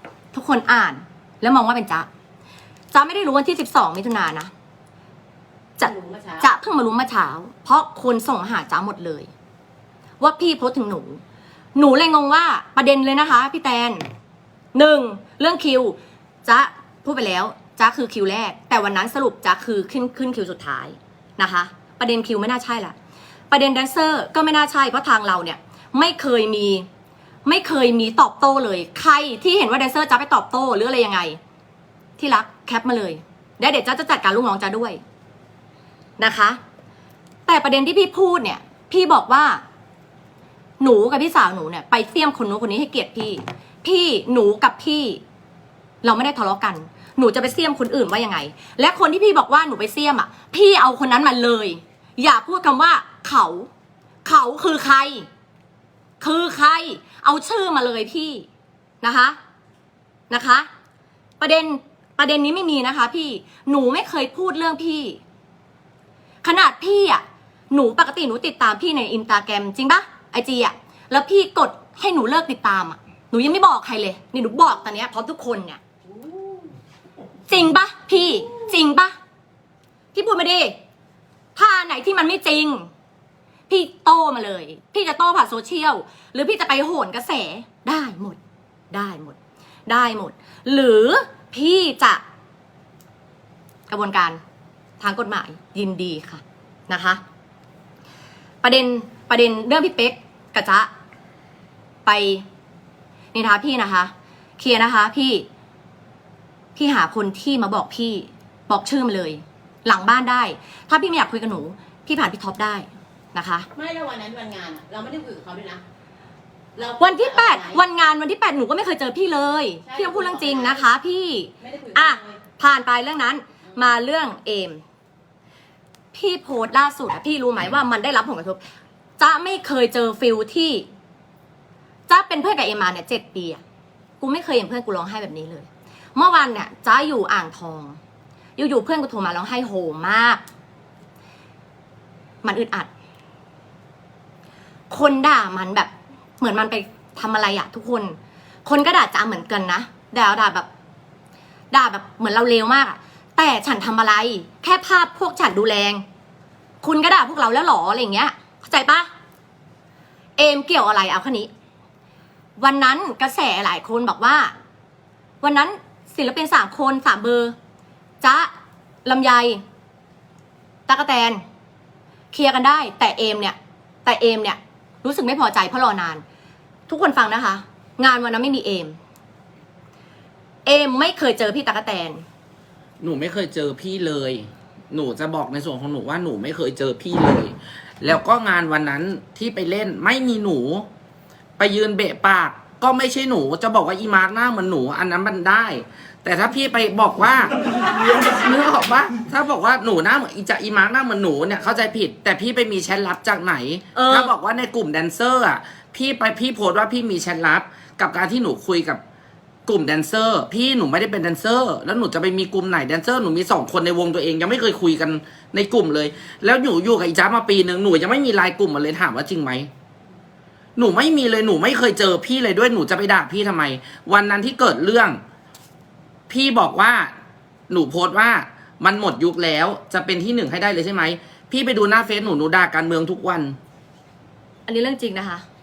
ทุกคนอ่าน แล้วมองว่าเป็นจ๊ะจ๊ะไม่ได้รู้วันที่ 12 มิถุนายนนะจะรู้เมื่อเช้า จะเพิ่งมารู้เมาเช้า เพราะคนส่งมาหาจ้าหมดเลย ว่าพี่โพสต์ถึงหนู หนูเลยงงว่าประเด็นเลยนะคะ พี่แตนหนึ่งเรื่องคิวจะพูดไปแล้วจ้าคือคิวแรก แต่วันนั้นสรุปจ้าคือขึ้นขึ้นคิวสุดท้ายนะคะ ประเด็นคิวไม่น่าใช่ละประเด็นแดนเซอร์ก็ไม่น่าใช่เพราะทางเราเนี่ย ไม่เคยมี ไม่เคยมีตอบโต้เลย ใครที่เห็นว่าแดนเซอร์จ้าไปตอบโต้หรืออะไรยังไง ที่รักแคปมาเลยแล้วเดี๋ยวจ้าจะจัดการลูกน้องจ้าด้วยนะคะ แต่ประเด็นที่พี่พูดเนี่ย พี่บอกว่า หนูกับพี่สาวหนูเนี่ย ไปเสี่ยมคนนู้นคนนี้ให้เกียรติพี่ พี่หนูกับพี่ เราไม่ได้ทะเลาะกัน หนูจะไปเสี่ยมคนอื่นว่ายังไง และคนที่พี่บอกว่าหนูไปเสี่ยมอะ พี่เอาคนนั้นมาเลย อย่าพูดคำว่าเขา เขาคือใคร คือใครเอาชื่อมาเลยพี่นะคะนะคะ ประเด็นประเด็นนี้ไม่มีนะคะ พี่หนูไม่เคยพูดเรื่องพี่ ขนาดพี่อะหนูปกติหนูติดตามพี่ในอินสตาแกรมจริงปะไอจีอะแล้วพี่กดให้หนูเลิกติดตามอะหนูยังไม่บอกใครเลยนี่หนูบอกตอนเนี้ยพร้อมทุกคนเนี่ยจริงปะพี่จริงปะพี่พูดมาดิถ้าไหนที่มันไม่จริง พี่โตมาเลย พี่จะโตผ่านโซเชียล หรือพี่จะไปโหนกระแสได้หมด ได้หมด ได้หมด หรือพี่จะกระบวนการทางกฎหมายยินดีค่ะนะคะ ประเด็นประเด็นเรื่องพี่เป๊กกับจ๊ะไปนิทาพี่นะคะ เคลียร์นะคะ พี่ พี่หาคนที่มาบอกพี่บอกชื่อมาเลย หลังบ้านได้ ถ้าพี่ไม่อยากคุยกับหนู พี่ผ่านพี่ท็อปได้ นะคะ ไม่แล้ววันนั้นวันงานอะเราไม่ได้คุยกับเขาด้วยนะเราวันที่แปดวัวันงานวันที่แปดหนูก็ไม่เคยเจอพี่เลย พี่ต้องพูดเรื่องจริงนะคะ พี่ไม่ได้คุยกับอะเขาเลยผ่านไปเรื่องนั้น มาเรื่องเอม พี่โพสต์ล่าสุดอะพี่รู้ไหมว่ามันได้รับผลกระทบจะไม่เคยเจอฟิลที่จะเป็นเพื่อนกับเอมมาเนี่ยเจ็ดปีอะกูไม่เคยเห็นเพื่อนกูร้องไห้แบบนี้เลย เมื่อวันเนี่ยจ้าอยู่อ่างทอง อยู่ๆเพื่อนกูโทรมาร้องไห้โหมาก มันอึดอัด คนด่ามันแบบ เหมือนมันไปทำอะไรอะทุกคน คนก็ด่าจ้าเหมือนกันนะด่าด่าแบบ ด่าแบบเหมือนเราเลวมากอะแต่ฉันทำอะไร แค่ภาพพวกฉันดูแรง คุณก็ด่าพวกเราแล้วหรออะไรอย่างเงี้ย เข้าใจปะเอมเกี่ยวอะไรเอาแค่นี้ วันนั้นกระแสหลายคนบอกว่า วันนั้นศิลปินสามคนสามเบอร์จ๊ะลำไยตากะแตน เคลียร์กันได้ แต่เอมเนี่ย แต่เอมเนี่ย รู้สึกไม่พอใจเพราะรอนาน ทุกคนฟังนะคะ งานวันนั้นไม่มีเอม เอมไม่เคยเจอพี่ตากะแตน หนูไม่เคยเจอพี่เลย หนูจะบอกในส่วนของหนูว่าหนูไม่เคยเจอพี่เลย แล้วก็งานวันนั้นที่ไปเล่นไม่มีหนู ไปยืนเบะปาก ก็ไม่ใช่หนูจะบอกว่าอีมาร์กหน้าเหมือนหนู อันนั้นมันได้ แต่ถ้าพี่ไปบอกว่านึกออกปะถ้าบอกว่าหนูหน้าเหมือนอีจะอีมาร์กหน้าเหมือนหนูเนี่ยเข้าใจผิด แต่พี่ไปมีแชทลับจากไหน เออ ถ้าบอกว่าในกลุ่มแดนเซอร์อะพี่ไปพี่โพสต์ว่าพี่มีแชทลับ กับการที่หนูคุยกับกลุ่มแดนเซอร์ พี่หนูไม่ได้เป็นแดนเซอร์ แล้วหนูจะไปมีกลุ่มไหนแดนเซอร์หนูมีสองคนในวงตัวเอง ยังไม่เคยคุยกันในกลุ่มเลย แล้วหนูอยู่กับอีจ้ามาปีหนึ่งหนูยังไม่มีไลน์กลุ่มมาเลยถามว่าจริงไหม หนูไม่มีเลยหนูไม่เคยเจอพี่เลยด้วยหนูจะไปด่าพี่ทำไม วันนั้นที่เกิดเรื่อง พี่บอกว่าหนูโพสต์ว่ามันหมดยุคแล้ว จะเป็นที่หนึ่งให้ได้เลยใช่ไหม พี่ไปดูหน้าเฟซหนูหนูด่าการเมืองทุกวัน อันนี้เรื่องจริงนะคะ